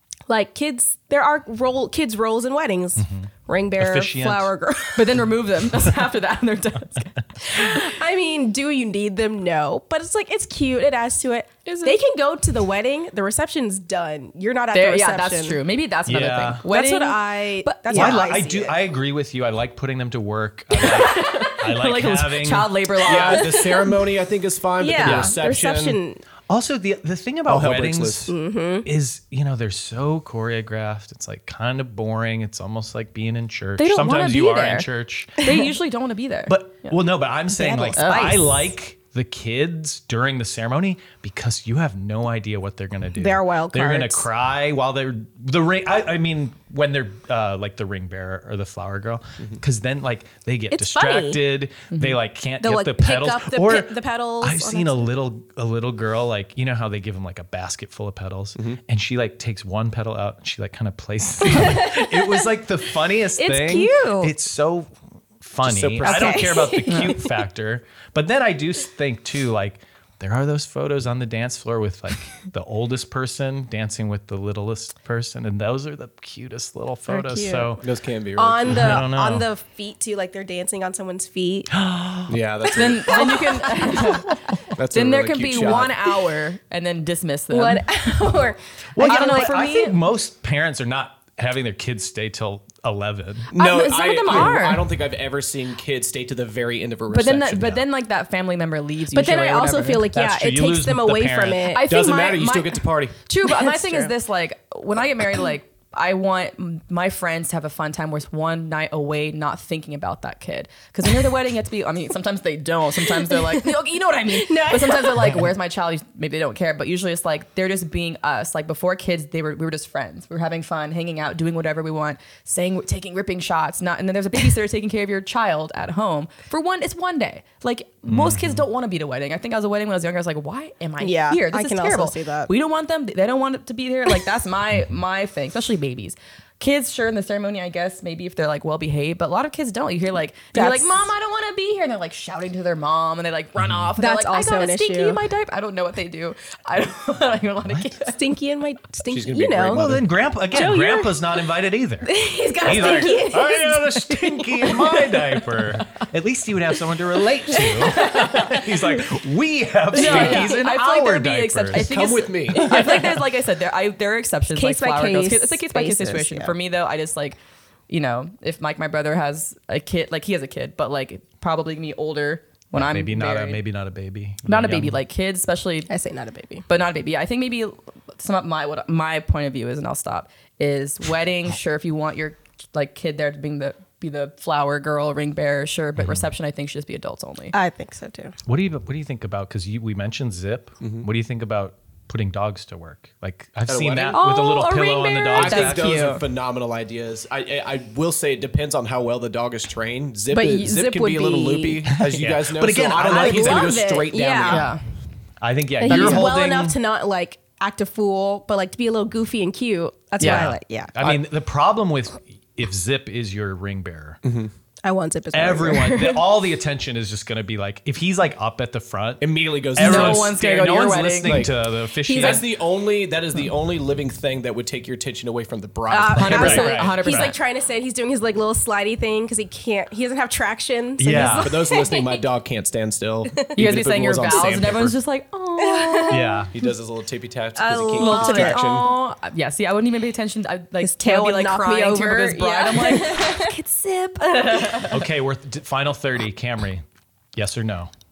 like kids there are role kids roles in weddings. Ring bearer, Officiant. flower girl. but then remove them after that, and they're done. I mean, do you need them? No. But it's like it's cute, it adds to it. Is it? They can go to the wedding, the reception's done. You're not at the There, yeah, reception. that's true. Maybe that's another Yeah. That's thing. That's what Wedding- I But- that's Yeah, I, how li- I, I see do. It. I agree with you. I like putting them to work. I like, I like like those having child labor laws. yeah, the ceremony I think is fine, but yeah, then the the reception, reception. Also, the the thing All about hell breaks weddings Mm-hmm. is, you know, they're so choreographed. It's like kind of boring. It's almost like being in church. They don't wanna Sometimes you be are in there. church. They usually don't want to be there. But well, no, but I'm saying like spice. I like the kids during the ceremony because you have no idea what they're gonna do. They're wild They're gonna cards. cry while they're the ring. I, I mean, when they're uh, like the ring bearer or the flower girl, because then like they get Mm-hmm. It's funny. Mm-hmm. distracted. They like can't They'll, get like, the pick petals up the or pe- the petals on I've seen that a little a little girl like you know how they give them like a basket full of petals, Mm-hmm. and she like takes one petal out and she like kind of places. it on it. It was like the funniest It's thing. cute. It's so funny. so I don't Okay. care about the cute factor, but then I do think too like there are those photos on the dance floor with like the oldest person dancing with the littlest person, and those are the cutest little photos. cute. So Those can be really on the I don't know. on the feet too, like they're dancing on someone's feet. cool. Yeah, that's a, Then, then you can. that's a Then there really can be cute shot. one hour, and then dismiss them. What hour? well, I yeah, don't know. but For I me, think most parents are not having their kids stay till eleven. No, Uh, some I, of them I, are. I don't think I've ever seen kids stay to the very end of a But reception. then, that, but then, like that family member leaves. but then usually I or also whatever. feel like yeah, That's true. it You takes lose them the away parent. from it. I think doesn't my- matter. You my- still get to party. True, but my That's thing true. is this: like when I get married, like I want m- my friends to have a fun time with one night away, not thinking about that kid. Because when they're at the wedding, you have to be. I mean, sometimes they don't. Sometimes they're like, "No, you know what I mean. No. But sometimes they're like, "Where's my child?" Maybe they don't care. But usually, it's like they're just being us. Like before kids, they were we were just friends. We were having fun, hanging out, doing whatever we want, saying taking ripping shots. Not and then there's a babysitter taking care of your child at home for one. It's one day. Like most kids don't want to be at a wedding. I think I was at a wedding when I was younger. I was like, "Why am I Mm-hmm. Yeah, here? This I is can also terrible." see that. We don't want them. They don't want it to be there. Like that's my my thing, especially babies. Kids, sure, in the ceremony, I guess maybe if they're like well behaved, but a lot of kids don't. You hear like they're like, That's- "Mom, I don't want to be here," and they're like shouting to their mom, and they like run off. And That's they're like, also I got an a stinky issue. in my diaper. I don't know what they do. I don't, I don't want to get. Stinky and my She's stinky, gonna be you a great know. Well, then grandpa again. Joe, you're- grandpa's not invited either. He's got a He's like, stinky. I got a stinky in my diaper. At least he would have someone to relate to. He's like, we have No, yeah. stinkies in I feel like our there'd be diapers. except- I think Come it's- with me. I feel like there's like I said there I, there are exceptions Case like by flower girls. case It's a case by case basis, situation. yeah. For me though, I just like you know if Mike my brother has a kid like he has a kid, but like probably me older when I'm maybe not married. a maybe not a baby. um, not a Young. baby like kids especially I say not a baby. but not a baby. I think maybe sum up my what my point of view is, and I'll stop. Is wedding sure if you want your like kid there to be the be the flower girl ring bearer sure, Mm-hmm. but reception I think should just be adults only. I think so too. What do you what do you think about? Because we mentioned zip. What do you think about putting dogs to work? Like I've a seen wedding? that with a Oh, little Mm-hmm. a pillow ring on the bearer. dog's I That's think back. those cute. are phenomenal ideas. I, I I will say it depends on how well the dog is trained. Zip, But is- you- zip, Zip can would be a little be- loopy, as you Yeah. guys know. But again, so I don't I think he's gonna go love it. straight down. Yeah. the- yeah. I think yeah, And you're he's holding. well enough to not like act a fool, but like to be a little goofy and cute. That's what I like. Yeah. I mean, the problem with if zip is your ring bearer, Mm-hmm. I want zip as well. everyone, the, all the attention is just going to be like if he's like up at the front. Immediately goes. Everyone's No one's staring, gonna go to no your one's wedding. listening Like, to the officiant. That's the only. That is the only living thing that would take your attention away from the Uh, bride. Right, absolutely. right, right. He's like trying to say he's doing his like little slidey thing because he can't. He doesn't have traction. So Yeah. He's For like, those listening, my dog can't stand still. You guys Even be if it saying your was on vows, and sandpaper. everyone's just like, oh, yeah. He does his little tippy taps I because he can't love get it. distraction. oh, yeah. See, I wouldn't even pay attention. I like His tail would be would like knock me crying to over. his bride. Yeah. I'm like, "Look, it's zip. Okay, we're th- final 30, Camry. Yes or no?